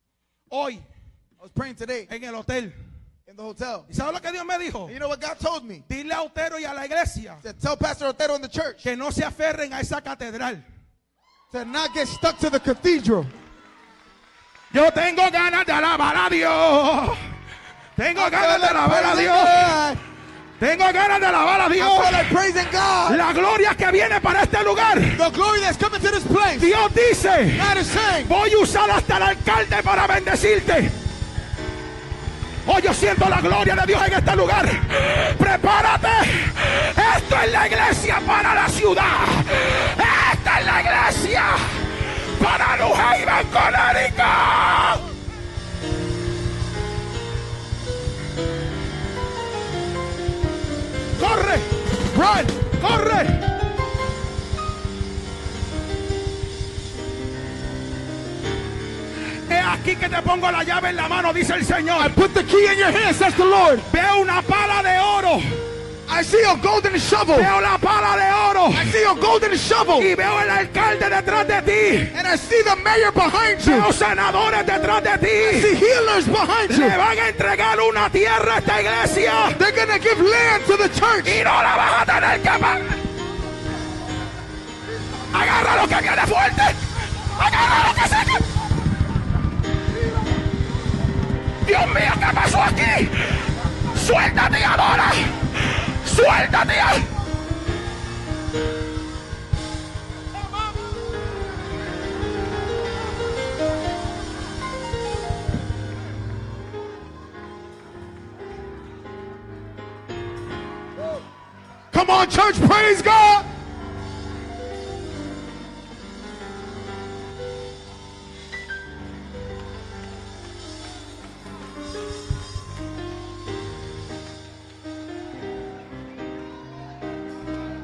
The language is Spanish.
hoy I was praying today en el hotel. in the hotel. ¿Y sabes lo que Dios me dijo? And you know what God told me? Dile a Otero y a la iglesia said, tell Pastor Otero in the church que no se aferren a esa catedral. to not get stuck to the cathedral. Yo tengo ganas de alabar a Dios. Tengo I ganas de alabar a Dios. God. Tengo ganas de alabar a Dios. God. La gloria que viene para este lugar. The glory that's coming to this place. Dios dice, God is saying, voy a usar hasta el alcalde para bendecirte. Hoy yo siento la gloria de Dios en este lugar. Prepárate. Esto es la iglesia para la ciudad. Esta es la iglesia para New Haven, Connecticut. Run. corre. He aquí que te pongo la llave en la mano, dice el Señor. Put the key in your hand, says the Lord. Veo una pala de oro. I see a golden shovel. Veo la pala de oro. I see a golden shovel. Y veo el alcalde detrás de ti. And I see the mayor behind you. Veo senadores detrás de I ti. see healers behind you. Le van a entregar una tierra a esta iglesia. They're going to give land to the church. Y no la vas a tener que pagar. Agarra lo que viene fuerte. Agarra lo que se. Dios mío, ¿qué pasó aquí? Suéltate y adora. Suéltate. y- Come on, church, praise God.